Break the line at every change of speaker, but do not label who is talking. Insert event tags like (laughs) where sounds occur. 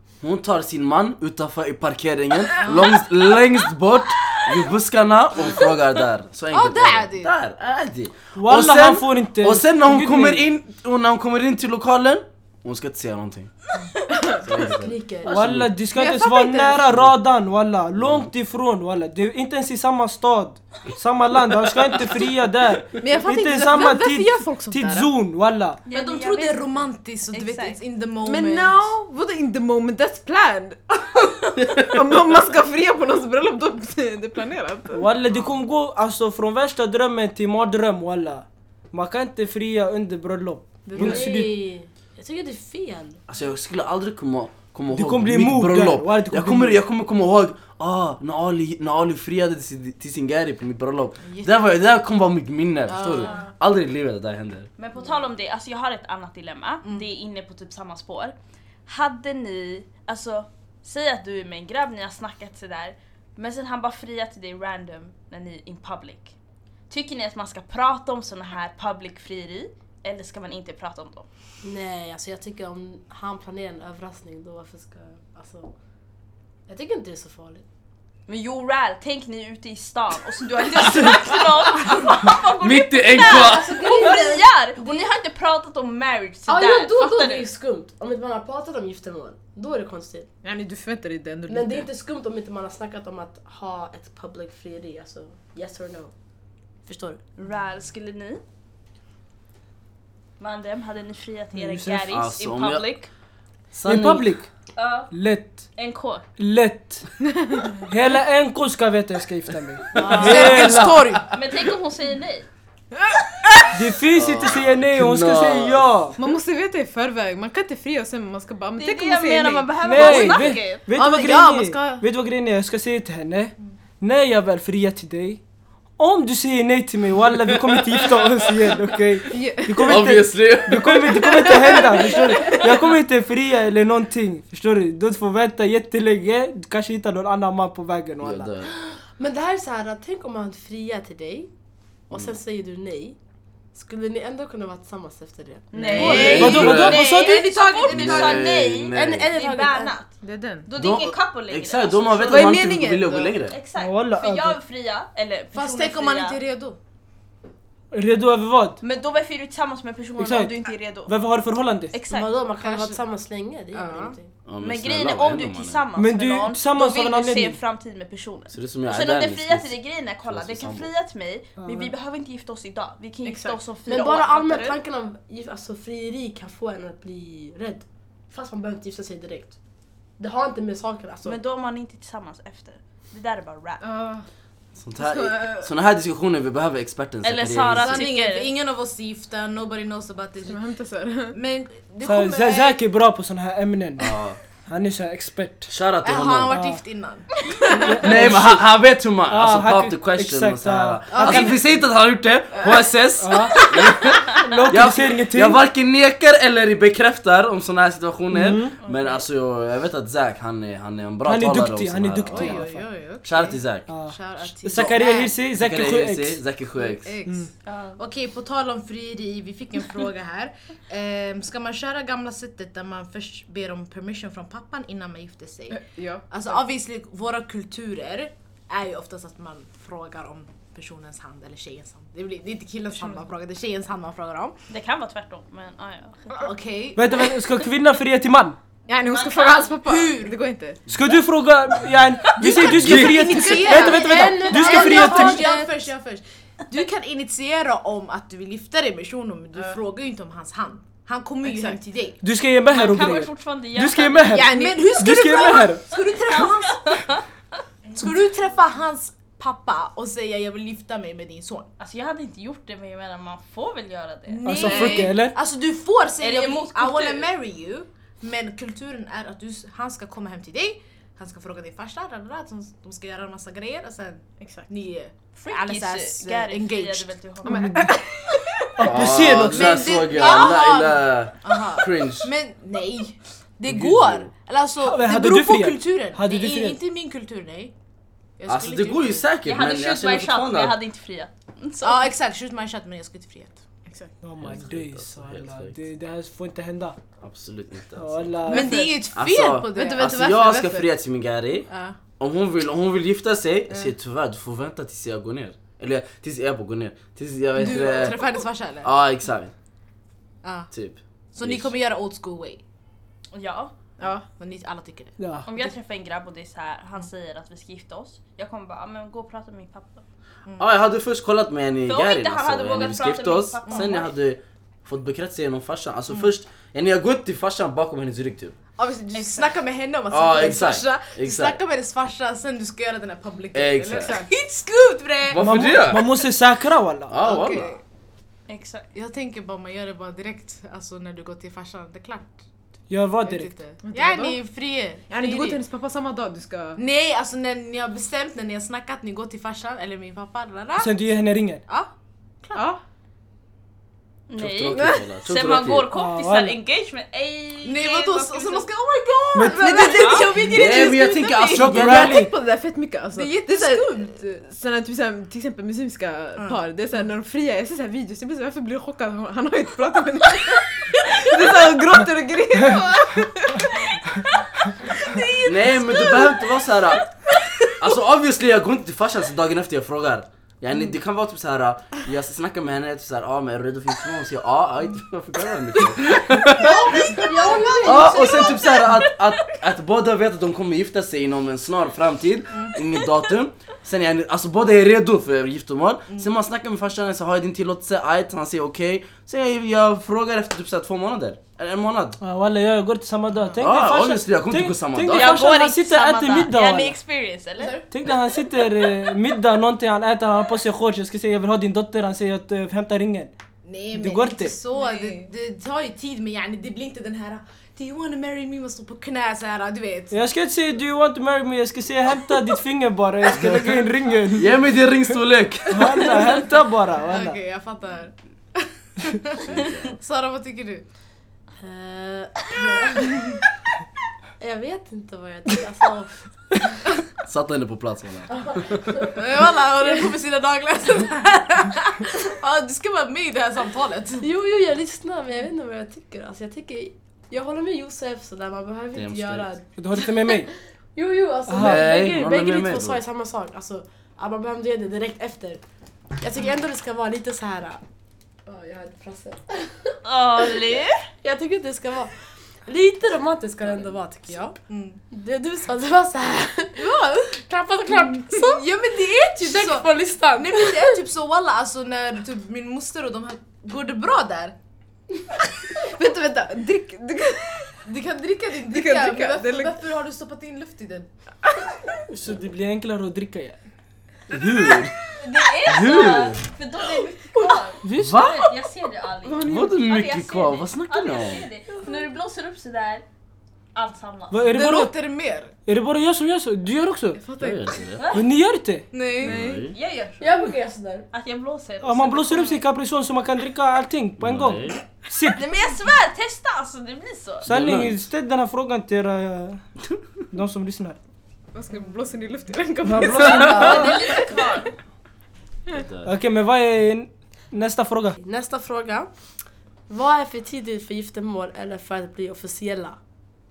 Hon tar sin man utanför i
(laughs)
parkeringen, långst, längst bort vid buskarna och frågar där Så enkelt
där är det.
Där är det!
Wallah, han får inte-
och sen när hon
Gud,
kommer
nej.
in, och när hon kommer in till lokalen Hon ska inte säga
(laughs)
någonting Så enkelt är det.
Skriker.
Walla du ska inte
Alltså, Men jag
ens
fattar
vara
inte.
nära radan walla. Långt ifrån walla. Du är inte ens i samma stad. Samma land. Han ska inte fria där.
(laughs) Men jag fattar
Inte
inte,
ens samma
varför
tid,
gör folk sånt där?
tidszon walla.
Ja,
Men de
jag
tror det
vet
är romantiskt och du vet
Exakt.
it's in the
Oh
moment.
Men now, vadå in the moment? That's planned! (laughs) Om någon man ska fria på någons bröllop, då är det planerat.
Walla du kommer gå alltså, från värsta drömmen till mardröm walla. Man kan inte fria under bröllop. Punkt slut.
Nej. Jag tycker det är fel.
Alltså jag skulle aldrig komma, komma
Du
ihåg
kommer bli
mitt
moder,
bröllop
Walid, du kommer
jag,
bli
kommer,
moder.
jag kommer komma ihåg ah, när, Ali, när Ali friade till, sin- till sin gäri på mitt bröllop Det där, var, det där kommer vara mitt
Ah.
minne, förstår du? Aldrig i livet det där händer
Men på tal om det, alltså jag har ett annat dilemma.
Mm.
Det är inne på typ samma spår. Hade ni, alltså säg att du är med en grabb, ni har snackat sådär. Men sen han bara friar till dig random när ni är in public. Tycker ni att man ska prata om såna här public frieri? Eller ska man inte prata om dem?
Nej, alltså jag tycker om han planerar en överraskning då varför ska... Alltså, jag tycker inte det är så (laughs) farligt.
Men jo Ral, tänk ni är ute i stan och så du
(laughs)
har inte sagt till någon. Vad går ni
Mitt i
där?
NK!
Alltså, Hon friar! Och ni har inte pratat om marriage sådär,
Ja, ja, då, då
fattar
är det ju
du?
skumt. Om inte man har pratat om giftermål, då är det konstigt.
Yani, du förväntar dig det ändå
Men det är inte skumt om inte man har snackat om att ha ett public frieri. Alltså, yes or no. Förstår du?
Ral, skulle ni? Mandem, hade ni friat era
Josef,
garris
alltså,
in
om jag-
public?
I public?
Ja,
Lätt.
NK.
Lätt. Hela NK ska veta jag ska gifta
(laughs)
mig.
Sergels
Hela.
torg!
Men tänk om hon säger nej?
Det finns inte säga nej, hon ska
Knas.
säga ja.
Man måste veta i förväg, man kan inte fria och sen man ska bara men
Det är
tänk
det
om hon
jag
säger
menar,
nej.
man behöver
Nej,
bara
vet,
snacket.
vet
Ja,
du vad
men
grejen
ja,
är?
man ska-
Vet du vad grejen är? Jag ska säga till henne, när jag väl friar till dig, om du säger nej till mig walla vi kommer inte gifta oss igen okej?
Ja.
Det kommer inte- Det kommer, det kommer inte hända, förstår du? Jag kommer inte fria eller någonting, förstår du? Du får vänta jättelänge, du kanske hittar någon annan man på vägen och alla.
Men det här är så här, tänk om han friar till dig och
Mm.
sen säger du nej. Skulle ni ändå kunna vara tillsammans efter det?
Nej!
Vadå, vadå, vad sa du?
Nej, Så fort du sa nej,
Nej.
En, en,
det
en,
är bannat.
Det är den.
Då är det
Då-
ingen couple längre.
Exakt, då man vet
Vad
att
är
man inte
meningen
vill gå
då?
längre.
Exakt.
Walla,
För jag
över.
är fria, eller
Fast
personen
tänk om man
fria.
inte är redo?
Redo över vad?
Men då varför är du tillsammans med personen
Exakt.
om du inte är redo?
Varför har du förhållande?
Exakt.
Vadå, man kan
Kanske-
vara tillsammans länge, det gör
Ja.
ingenting.
Ja,
Men
snälla,
grejen är
vad
om du är
händer, mannen?
tillsammans
Men
med
du är
någon,
tillsammans
då
av
vill
en
du se en
anledning.
framtid med personen.
Ser ut som jag är
Sen om
där
den
liksom.
friar till dig, grejen är kolla,
Kallas
den
för
kan
sambo.
fria till mig men vi behöver inte gifta oss idag. Vi kan gifta
Exakt.
oss om fyra
Men
år.
bara
fattar
allmänt
du?
tanken om gif- alltså, frieri kan få en att bli rädd. Fast man behöver inte gifta sig direkt. Det har inte med saken alltså.
Men då är man inte tillsammans efter. Det där är bara rap.
Ah.
Sånt här, såna här diskussioner, vi behöver experten
Eller
Zakaria.
Sara. Jag
Sanningen,
tycker-
för ingen av oss är gifta, nobody knows about this.
Ska man hämta så här?
Men det
Så här,
kommer...
Zä- Zack är bra på såna här ämnen.
Ja.
Han är så här expert.
Shoutout
Äh,
till
Har han
honom.
varit gift innan?
Nej men han, han vet hur man,
Ja,
alltså
Ah, han-
pop the question och
exakt,
så här.
ja.
Alltså vi säger inte att han har gjort det, HSS. (laughs)
Låter säger ingenting.
jag varken nekar eller bekräftar om såna här situationer. Men alltså jag, jag vet att Zack han är, han är en bra
Mm. Han är
talare
duktig,
om
han är
såna här.
duktig.
Oj
Ja.
oj oj. okej.
Shoutout till Zack.
Ja.
Shoutout till-
Zakaria Hirsi, Zack är
Zakaria
7x.
Hirsi, Zack är 7x.
Ex.
Mm.
Okej, på tal om frieri, vi fick en fråga
(laughs)
här. Ehm, ska man köra gamla sättet där man först ber om permission från pappan innan man gifter
Eh,
sig?
Ja.
Alltså obviously, våra kulturer är ju oftast att man frågar om personens hand eller tjejens hand. Det, blir, det är inte killens hand man frågar, det är tjejens hand man frågar om.
Det kan vara tvärtom men ah, ja.
Okej.
Vänta, vänta, ska kvinnan fria till man?
Ja, nej, hon ska fråga hans pappa. Hur? Det går inte.
Ska du fråga, yani, vi säger du ska
Du-
fria till... Vänta, vänta, vänta! Du ska
Nej,
fria
jag först,
till...
jag först, jag först. Du kan initiera om att du vill gifta dig med shunon men du
Eh.
frågar ju inte om hans hand. Han kommer ju hem till dig.
Du ska ge med här och
Man kan väl
grejer.
fortfarande
Du ska ge
göra
med här.
Men hur ska
Du
du,
ska ge med
fråga?
här.
Ska du träffa hans...
(laughs)
Ska du träffa hans pappa och säga jag vill gifta mig med din son?
Alltså jag hade inte gjort det men jag menar man får väl göra det.
Alltså
Nej.
fuck it, eller?
Alltså du får
Är
säga
det
jag vill,
emot
I wanna
kultur?
marry you men kulturen är att du, han ska komma hem till dig, han ska fråga din farsa, da, da, da, de, de ska göra en massa grejer och sen
Exakt.
ni är
Freakish
alldeles ass, eh,
Gary friade
engaged.
väl till honom.
Applicer
det
också.
Ah, där
Men det-
såg
Aha.
jag, la illa.
Aha.
Cringe.
Men
(laughs)
nej, det
Gud,
går! Eller alltså,
men
det
hade
beror
du
på
friat?
kulturen.
Hade
det
du
är
friat?
inte min kultur, nej. Jag
Alltså
skulle
det
inte
går ju
gjort
säkert
Jag
men
hade
alltså, jag
shoot
känner
my shot
fortfarande
men jag
att
hade inte friat. Så.
Ja exakt, shoot my shot men jag skulle inte friat.
Oh my
Helt sjukt
days,
alltså, helt
alla.
sjukt.
Det, det här får inte hända.
Absolut inte alltså.
Alla.
Men det är inget fel
Alltså,
på det.
vänta, vänta.
Alltså
varför,
jag
varför?
ska fria till min gari.
Ja.
Om hon vill, om hon vill gifta sig, jag säger tyvärr du får vänta tills jag går ner. Eller tills jag går ner. Tills jag vet...
Du
eh,
träffade hennes farsa eller?
Ja exakt,
Ja.
typ.
Så ni kommer göra old school way?
Ja.
Ja.
Och ni alla tycker det?
Ja.
Om jag träffar en grabb och det är så här, han säger att vi ska gifta oss. Jag kommer bara, "Ah, men gå och prata med min pappa.
Mm. Ja jag hade först kollat med en i
För om
garin
inte han hade
alltså, när
vågat
vi
prata
skrev
med
oss.
min pappa. Mm.
Sen jag hade fått bekräftelse genom farsan. Alltså först, jag har gått till farsan bakom hennes rygg typ.
Obviously, du snackar med henne om att
Ja,
snacka med hennes
exakt,
farsa, du
exakt.
snackar med hennes farsa sen du ska göra den här public
Exakt.
It's good bre!
Varför
Man, må- man
det?
måste säkra walla.
Ja
Okej.
walla.
Exakt.
Jag tänker bara man gör det bara direkt, alltså när du går till farsan, det är klart.
Gör
Jag
vad
vet
direkt?
inte. Ja ni är fria.
Ja, nej, du går till hennes pappa samma dag du ska...
Nej alltså när ni har bestämt, när ni har snackat, ni går till farsan eller min pappa. da, da, da.
Sen du ger henne ringen.
Ja,
Ja.
Nej. Sen
Sen
man går
Ja,
kompisar,
alla.
engagement, ey!
nej
ey,
vadå?
vad
Och
ska vi
sen
ta-
man ska oh my god!
Men-
men, det, det, jag vet inte
Nej men
hur
jag
det
tänker
slutar.
(laughs)
alltså
Jag
jag
har tänkt på det där fett mycket alltså.
Det är
jätteskumt! Såna, typ, såhär, till exempel muslimska par, det är såhär, när de friar, jag ser såhär videos, jag blir såhär, varför blir du chockad? Han, han har ju inte pratat med (laughs) någon. Det är såhär, gråter och grejer.
Nej men det behöver inte vara såhär Alltså obviously jag går inte till farsan så dagen efter jag frågar Yani, det kan vara typ såhär, jag snackar med henne typ såhär, ah, men är du redo för giftermål? Hon säger ja, ah, (laughs) varför kan jag inte? Ja och sen typ såhär att, att, att båda vet att de kommer gifta sig inom en snar framtid, inget datum Sen yani, alltså båda är redo för giftermål Sen man snackar med farsan, så har jag din tillåtelse? Ajt, han säger okej Sen jag, jag frågar efter typ såhär två månader Eller en månad.
Ja, Walla jag går till samma dag. Tänk
Ja,
dig farsan-
honestly, Ah, jag kommer inte
tänk-
gå samma
tänk
dag.
dig
Jag
farsan,
går
han
inte
sitter och
samma
äter middag.
dag. Är liksom- ni
walla.
experience eller?
Tänk dig han sitter eh, middag, någonting han äter, han har på sig shorts. Jag ska säga jag vill ha din dotter, han säger att eh, hämta ringen.
Nej men
Det går
inte
inte.
så, det,
Nej.
det tar ju tid men yani, det blir inte den här Do you wanna marry me? Man står på knä såhär, du vet.
Jag ska inte säga do you want to marry me, jag ska säga hämta ditt finger bara. Jag ska lägga in ringen.
Ge mig din ringstorlek!
Walla, hämta bara.
Okej,
Walla.
jag fattar. (laughs) Sara, vad tycker du?
Eh, (laughs) jag vet inte vad jag tycker. Alltså,
Satte henne på plats mannen.
Walla, håller på med sina dagläsare. ja, du ska vara med i det här samtalet.
jo, jo, jag lyssnar men jag vet inte vad jag tycker. Alltså, jag, tycker jag håller med Josef sådär, man behöver inte
Damn
göra...
straight.
Du håller inte med mig?
Jo, jo, alltså
Aha.
Nej,
bägge-
man håller
bägge
med
ni
mig
två
då.
sa ju samma sak. Alltså, att man behövde göra det direkt efter. Jag tycker ändå det ska vara lite så här. Ja, jag hade fraser.
Ali?
Jag tycker att det ska vara lite romantiskt ska det ändå vara tycker jag. Det du sa, det var såhär. Klappat och klart. Så,
Ja men det är typ så.
check på listan.
Nej men det är typ så walla alltså när typ min moster och de här, går det bra där?
(laughs) Vänta, vänta, drick, drick.
Du kan dricka
Du
din dricka,
kan dricka,
men
det är
varför,
lugnt.
varför har du stoppat in luft i den?
Så det blir enklare att dricka ja.
Hur?
Det är så! För då är det mycket kvar.
Visst?
Va?
Jag ser det Ali.
Vadå
Ali, Alltså, jag
mycket
ser Alltså,
kvar?
dig.
Vad snackar ni
Ali, jag ser
om?
dig. För När du blåser upp sådär, allt samlas.
Va, är, det
Det
bara,
låter mer.
är det bara jag som gör så? Du gör också?
Jag gör inte det.
Men ni gör inte?
Nej.
Nej.
Jag gör så.
Jag brukar göra sådär.
Att jag blåser.
Ja, man blåser upp sig i Capricon så man kan dricka allting på en gång.
Nej.
Sitt!
Nej men jag svär, testa alltså det blir så.
Det är
Sanning,
lugnt.
ställ den här frågan till era, de som lyssnar.
Vad ska blåsa ner luft i den
Man
kompisen?
blåser-
Där.
Okej, men vad är nästa fråga?
Nästa fråga. Vad är för tidigt för giftermål eller för att bli officiella?